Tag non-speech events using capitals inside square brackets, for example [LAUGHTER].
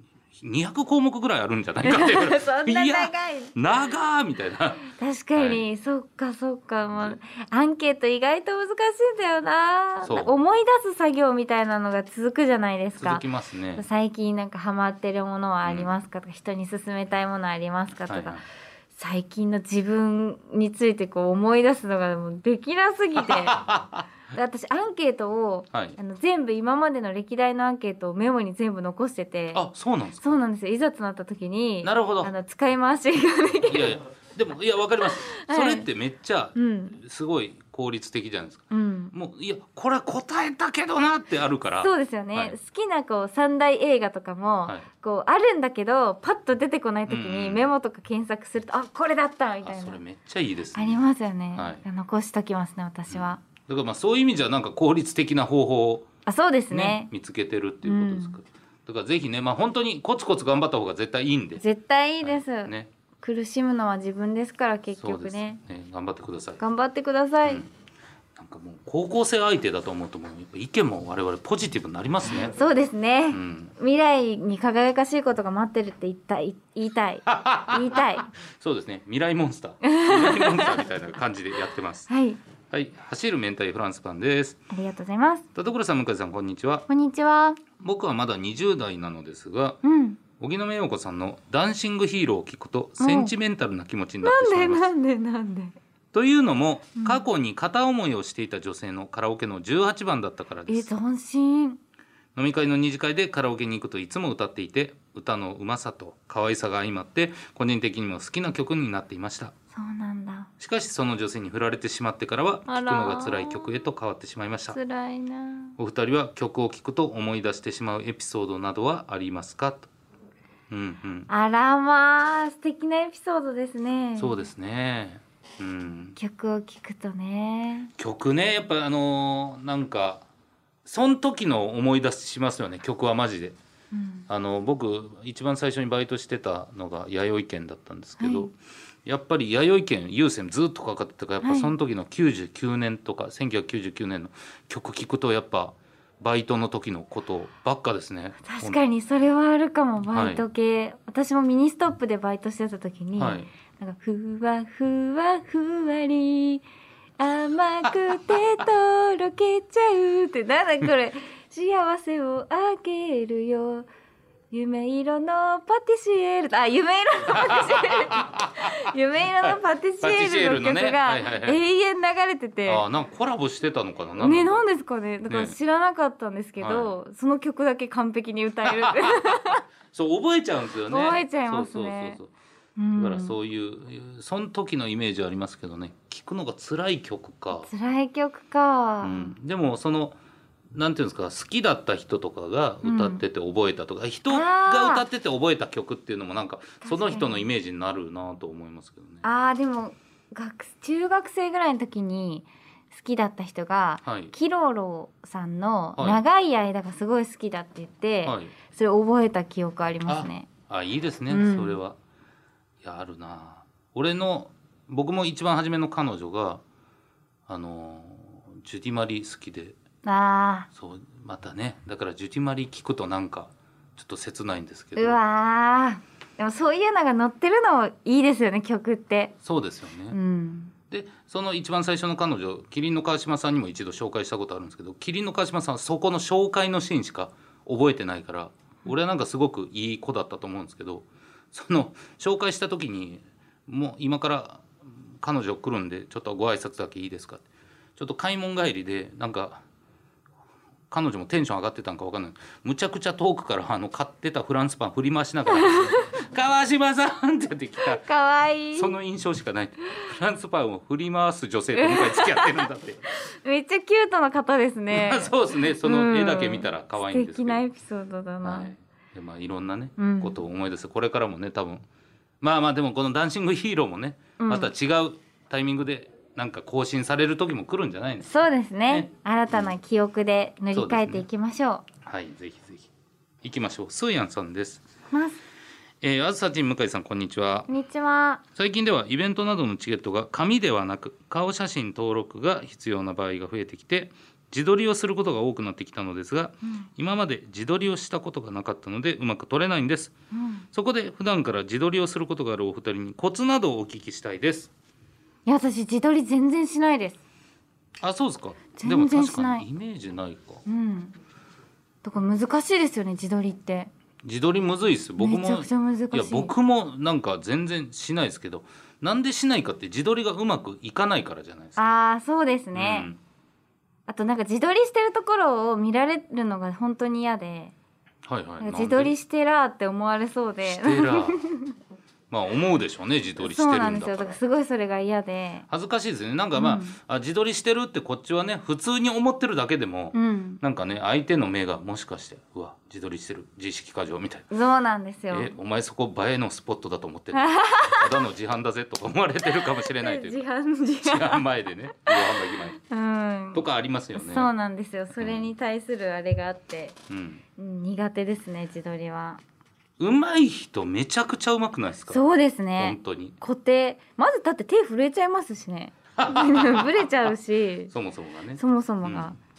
200項目ぐらいあるんじゃないかっていう [LAUGHS] [LAUGHS] そんな長い長ーみたい [LAUGHS] な確かに、そっかそっかもうアンケート意外と難しいんだよなそう思い出す作業みたいなのが続くじゃないです続かきますね。最近なんかハマってるものはありますかとか、人に勧めたいものありますかとか、はいはい [LAUGHS] 最近の自分についてこう思い出すのがもうできなすぎて私アンケートをはいあの全部今までの歴代のアンケートをメモに全部残しててあそうなんですかそうなんですよいざとなった時になるほどあの使い回しができいやいやでもいやわかります、 [LAUGHS] はいそれってめっちゃうんすごい効率的じゃないですかうんもういやこれは答えたけどなってあるからそうですよね、はい好きなこう三大映画とかも、はいこうあるんだけどパッと出てこない時うんうにんメモとか検索すると、あこれだったみたあいそなれめっちゃいいですあねりますよね、はい残しときますね私は、だからまあそういう意味じゃなんか効率的な方法をあそうですねね見つけてるっていうことですから、だからぜひねまあ本当にコツコツ頑張った方が絶対いいんで絶対いいです、はいね苦しむのは自分ですから結そう局ですねね頑張ってください頑張ってください、うんなんかもう高校生相手だと思うともうやっぱ意見も我々ポジティブになりますねそうですね、うん未来に輝かしいことが待ってるって言ったい言いた [LAUGHS] い言いたいそうですね未来モンス [LAUGHS] ター未来モンスターみたいな感じでやってますはいはい走る明太フランスパンですありがとうございます田所さん向井さんこんにちはこんにちは僕はまだ20代なのですがうん荻野目洋子さんの「ダンシングヒーロー」を聞くとうんセンチメンタルな気持ちになっなてんしでまいまなす。んでなんでというのもうん過去に片思いをしていた女性のカラオケの18番だったからでえす斬新飲み会の二次会でカラオケに行くといつも歌っていて歌のうまさと可愛さが相まって個人的にも好きな曲になっていましたそうなんだしかしその女性に振られてしまってからは聴あくらのが辛い曲へと変わってしまいました辛いなお二人は曲を聴くと思い出してしまうエピソードなどはありますかとうんうんあらまあ素敵なエピソードですねそうですねうん曲を聴くとね曲ねやっぱあのーなんかその時の思い出しますよね曲はマジでうんあの僕一番最初にバイトしてたのが弥生県だったんですけど、はいやっぱり弥生県優先ずっとかかってたからやっはぱいその時の99年とか、1999年の曲聴くとやっぱバイトの時のことばっかですね。確かにそれはあるかもはいバイト系、私もミニストップでバイトしてた時に、はい、なんかふわふわふわり甘くてとろけちゃうってなんだこ [LAUGHS] れ幸せをあげるよ夢色のパティシエールあ夢色のパティシエ [LAUGHS] ール夢色のパティシエールの曲はがいパティシエールのねはいはいはい永遠流れてて、ああなんかコラボしてたのかなね、なんんですかねだからね知らなかったんですけど、その曲だけ完璧に歌えるって、そう覚えちゃうんですよね覚えちゃいますねそうそうそううんそうだからそういうその時のイメージはありますけどね聴くのが辛い曲か、辛い曲か、うん、でもそのなんていうんですか好きだった人とかが歌ってて覚えたとか、人が歌ってて覚えた曲っていうのもなんかその人のイメージになるなと思いますけどね。あーでも学中学生ぐらいの時に好きだった人が、はい、キロロさんの「はい長い間」がすごい好きだって言って、はい、それ覚えた記憶ありますね。あいいですね、うんそれはいやあるな俺の僕も一番初めの彼女があのジュディ・マリ好きであそうまたねだからジュディ・マリ聞くとなんかちょっと切ないんですけーどうわーでもそういうのが載ってるのいいですよね曲って。そうですよね。うん、でその一番最初の彼女麒麟の川島さんにも一度紹介したことあるんですけど麒麟の川島さんはそこの紹介のシーンしか覚えてないから俺はなんかすごくいい子だったと思うんですけどその紹介した時に「もう今から彼女来るんでちょっとご挨拶だけいいですか」ってちょっと買い物帰りでなんか彼女もテンション上がってたんか分かんないむちゃくちゃ遠くからあの買ってたフランスパン振り回しながら「川島さん!」ってやってきた。かわいい [LAUGHS] その印象しかない。フランスパンを振り回す女性と向かい付き合ってるんだ [LAUGHS] って。。めっちゃキュートな方ですね [LAUGHS] そうですね。その絵だけ見たら可愛いんです素敵けど。なエピソードだな。はい。でまあいろんなね、うんことを思い出す。これからもね多分。まあまあでもこのダンシングヒーローもね、うんまた違うタイミングでなんか更新される時も来るんじゃないですそうですねね新たな記憶で塗り替えていきましょう。はい、ぜひぜひ行きましょう。スーヤンさんです。ますえー、あずさちん向井さんこんにちはこんにちは。最近ではイベントなどのチケットが紙ではなく顔写真登録が必要な場合が増えてきて自撮りをすることが多くなってきたのですが、今まで自撮りをしたことがなかったのでうまく撮れないんですうんそこで普段から自撮りをすることがあるお二人にコツなどをお聞きしたいですいや私自撮り全然しないです。あそうですか全然でも確しなかいにイメージないかうん。だから難しいですよね自撮りって。自撮りむずいっす僕もめちゃくちゃ難しい。いや僕もなんか全然しないですけどなんでしないかって自撮りがうまくいかないからじゃないですかああそうですね。あとなんか自撮りしてるところを見られるのが本当に嫌ではいはいなんか自撮りししてらーって思われそうでしてら [LAUGHS] まあ思うでしょうね自撮りしてそうるなんんでだすよかだかららすごいそれが嫌で恥ずかしいですよねなんかまあ,、うんあ自撮りしてるってこっちはね普通に思ってるだけでも、うんなんかね相手の目がもしかしてうわ自撮りしてる自意識過剰みたいな。そうなんですよえお前そこ映えのスポットだと思って [LAUGHS] るただの自販だぜとか思われてるかもしれないという自販自自販販前でね自販の駅前うんとかありますよねそうなんですよそれに対するあれがあって、うんうん苦手ですね自撮りはうまい人めちゃくちゃうまくないですかそうです本ね当に固定まずだって手震えちゃいますしね [LAUGHS] ブレちゃうしそもそもがねそもそもが、